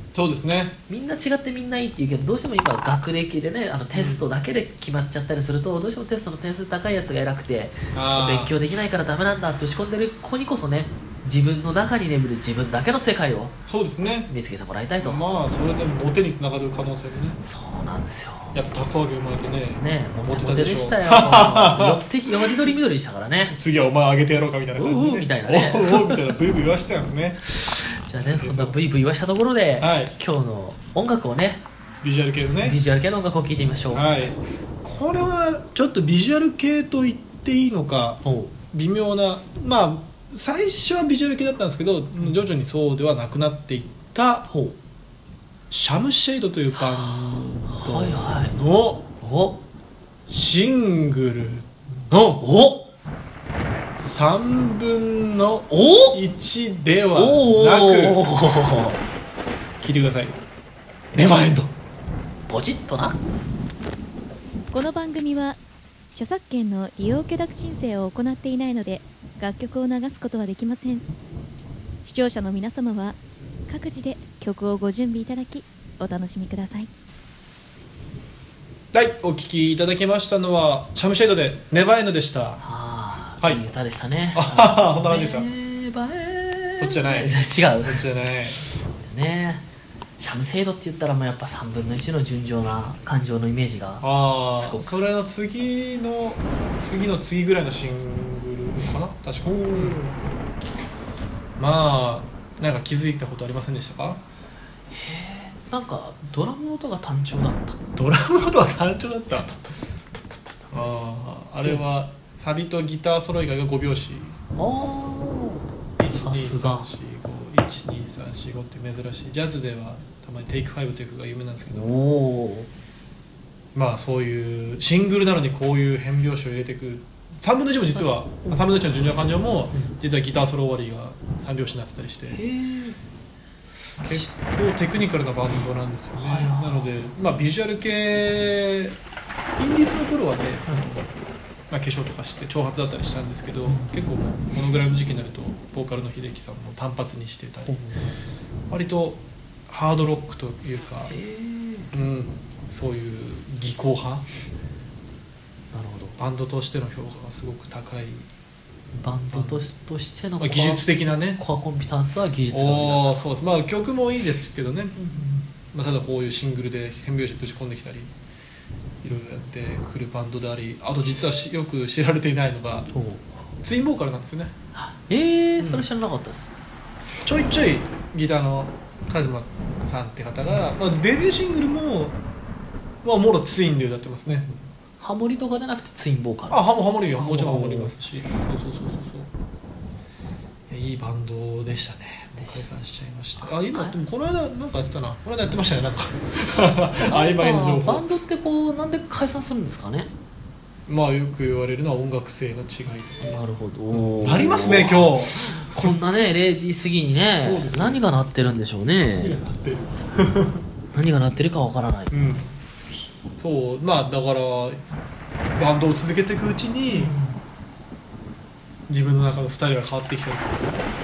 そうですねみんな違ってみんないいって言うけどどうしても今学歴でねあのテストだけで決まっちゃったりすると、どうしてもテストの点数高いやつが偉くてあー勉強できないからダメなんだって落ち込んでる子にこそね自分の中に眠る自分だけの世界をそうですね見つけてもらいたいと、まあそれでモテにつながる可能性もねそうなんですよやっぱ高揚げ生まれてねねえモモテテモたテででしょしたよ寄ってよ りどり緑でしたからね 次はお前あげてやろうかみたいな感じで、ね、おうおうみたいなねおうおうみたいなブイブイ言わしてたんですねじゃあねそんなブイブイ言わしたところで、はい今日の音楽をねビジュアル系のねビジュアル系の音楽を聴いてみましょう、はいこれはちょっとビジュアル系と言っていいのかおう微妙なまあ最初はビジュアル系だったんですけど徐々にそうではなくなっていったほシャムシェイドというバンうはいはいドのおシングルのお3分のお1でおーおーおーおーおーはなおーく聞いてくださいネバーエンドポチッとなこの番組は著作権の利用許諾申請を行っていないので楽曲を流すことはできません視聴者の皆様は各自で曲をご準備いただきお楽しみくださいはいお聞きいただきましたのはシャムシェイドでネバーエンドでしたあーはいいい歌でしたねあははそんな感じでしたネバーそっちじゃない違うそっちじゃないねシャム制度って言ったらもうやっぱ3分の1の純情な感情のイメージがあそうあかそれの次の次の次ぐらいのシングルかな確かまあなんか気づいたことありませんでしたかなんかドラムの音が単調だったドラムの音は単調だったあーあれはサビとギター揃いが5拍子おさすが1234512345って珍しいジャズではたまに「Take5」という曲が有名なんですけーどおーまあそういうシングルなのにこういう変拍子を入れていく3分の1も実は3分の1の純情感情も実はギターソロ終わりが3拍子になってたりしてへー結構テクニカルなバンドなんですよねはいはいなのでまあビジュアル系インディーズの頃はねそのまあ化粧とかして長髪だったりしたんですけど結構もうこのぐらいの時期になるとボーカルの秀樹さんも単発にしてたり割とハードロックというか、へーうん、そういう技巧派なるほどバンドとしての評価がすごく高い、バンドとしとしてのまコあ、ア技術的なねコアコンピタンスは技術が売りだおーそうですまあ曲もいいですけどね、まあ、ただこういうシングルで変拍子ぶち込んできたりいろいろやってくるバンドでありあと実はしよく知られていないのがおーツインボーカルなんですよねええー、それ知らなかったです、ちょいちょいギターのカズマさんって方が、まあ、デビューシングルも、まあ、もろツインで歌ってますねハモリとかじゃなくてツインボーカルあハモハモリよもちろんハモリますしそうそうそうそうそういやいいバンドでしたねもう解散しちゃいましたあ今解散でもこの間なんかやってたなこの間やってましたねなんか 曖昧な情バ報ンドってこうなんで解散するんですかねまあよく言われるのは音楽性の違いとなるほどかなりますね今日こんなね0時過ぎにねそうですね何が鳴ってるんでしょういやねだって何が鳴ってるかわからないうんそうまあだからバンドを続けていくうちに自分の中のスタイルが変わってきたりとか